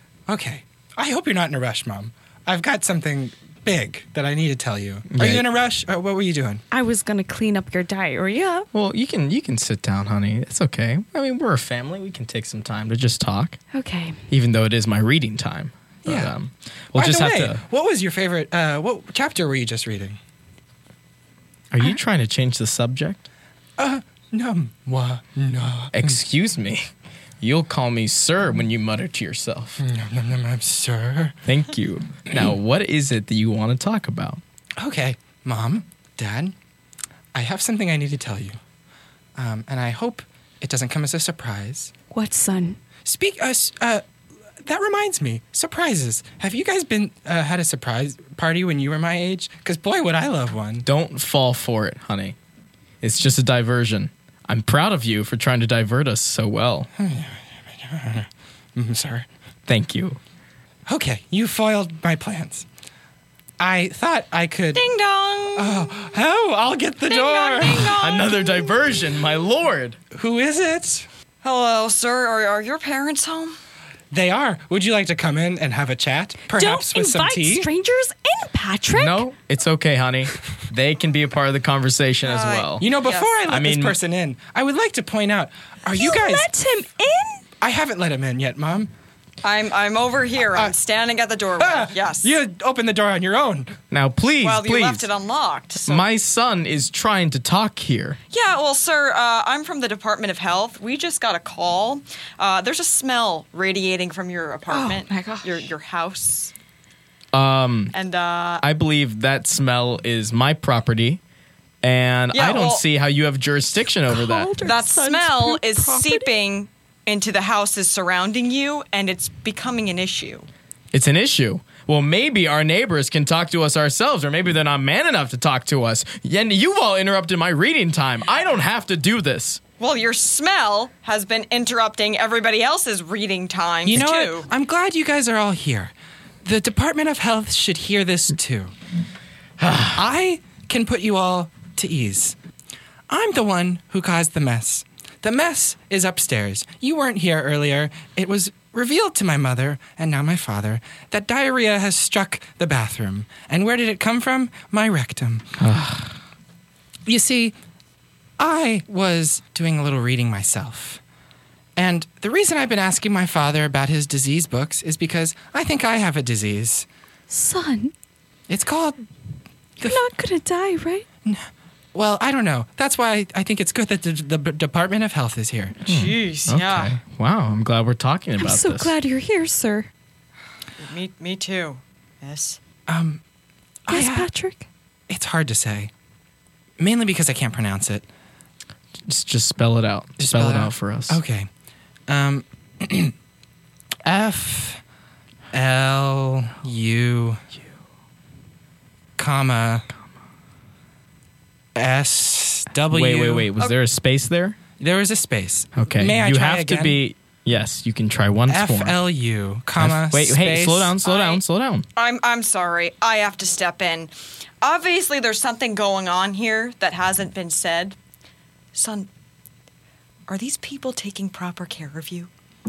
Okay. I hope you're not in a rush, Mom. I've got something big that I need to tell you. Are Yeah. you in a rush? Or what were you doing? I was gonna clean up your diarrhea. Well, you can you can sit down, honey. It's okay. I mean, we're a family. We can take some time to just talk, Okay. even though it is my reading time. But, Yeah. um, we'll By just the have way, to. What was your favorite? Uh, what chapter were you just reading? Are you trying to change the subject? Num. Wa. No. Hmm. Excuse me. You'll call me sir when you mutter to yourself. Num. Num. Num. num, Sir. Thank you. Now, what is it that you want to talk about? Okay, Mom, Dad, I have something I need to tell you, um, and I hope it doesn't come as a surprise. What son? Speak us. Uh, that reminds me, surprises. Have you guys been uh, had a surprise party when you were my age? Because boy, would I love one. Don't fall for it, honey. It's just a diversion. I'm proud of you for trying to divert us so well. Mm, sir. Thank you. Okay, you foiled my plans. I thought I could. ding dong. Oh, oh, I'll get the door. dong, ding dong. Another diversion, my lord. Who is it? Hello, sir. Are, are your parents home? They are. Would you like to come in and have a chat? Perhaps Don't with some invite tea? strangers in, Patrick. No, it's okay, honey. They can be a part of the conversation as well. You know, Yes. before I let I mean- this person in, I would like to point out: Are you, You guys? let him in. I haven't let him in yet, Mom. I'm I'm over here. Uh, I'm standing at the doorway. Ah, yes. You opened the door on your own. now, please, well, you please. left it unlocked. So. my son is trying to talk here. yeah, well, sir, uh, I'm from the Department of Health. We just got a call. Uh, there's a smell radiating from your apartment, Oh my gosh. your your house. Um, and uh, I believe that smell is my property, and Yeah, I don't well- see how you have jurisdiction over that. Calder. that son's smell poop is property? seeping into the houses surrounding you, and it's becoming an issue. It's an issue. Well, maybe our neighbors can talk to us ourselves, or maybe they're not man enough to talk to us. And you've all interrupted my reading time. I don't have to do this. Well, your smell has been interrupting everybody else's reading time You know too. what? I'm glad you guys are all here. The Department of Health should hear this too. I can put you all to ease. I'm the one who caused the mess. The mess is upstairs. You weren't here earlier. It was revealed to my mother and now my father that diarrhea has struck the bathroom. And where did it come from? My rectum. you see, I was doing a little reading myself. And the reason I've been asking my father about his disease books is because I think I have a disease. Son, It's called. you're not gonna die, right? Well, I don't know. That's why I think it's good that the, the B- Department of Health is here. Jeez, yeah. Wow, I'm glad we're talking I'm about so this. glad you're here, sir. Me, me too. Yes. I Yes, ha- uh, Patrick. it's hard to say, mainly because I can't pronounce it. Just, just spell it out. Just spell, it out. for us. Okay. Um, F L U comma S W. Wait, wait, wait. Was there a space there? There was a space. Okay. May I you try have again? to be. Yes, you can try once F more. L U comma. F- Wait, hey, space- slow down, slow I- down, slow down. I'm I'm sorry. I have to step in. Obviously, there's something going on here that hasn't been said. Son, are these people taking proper care of you?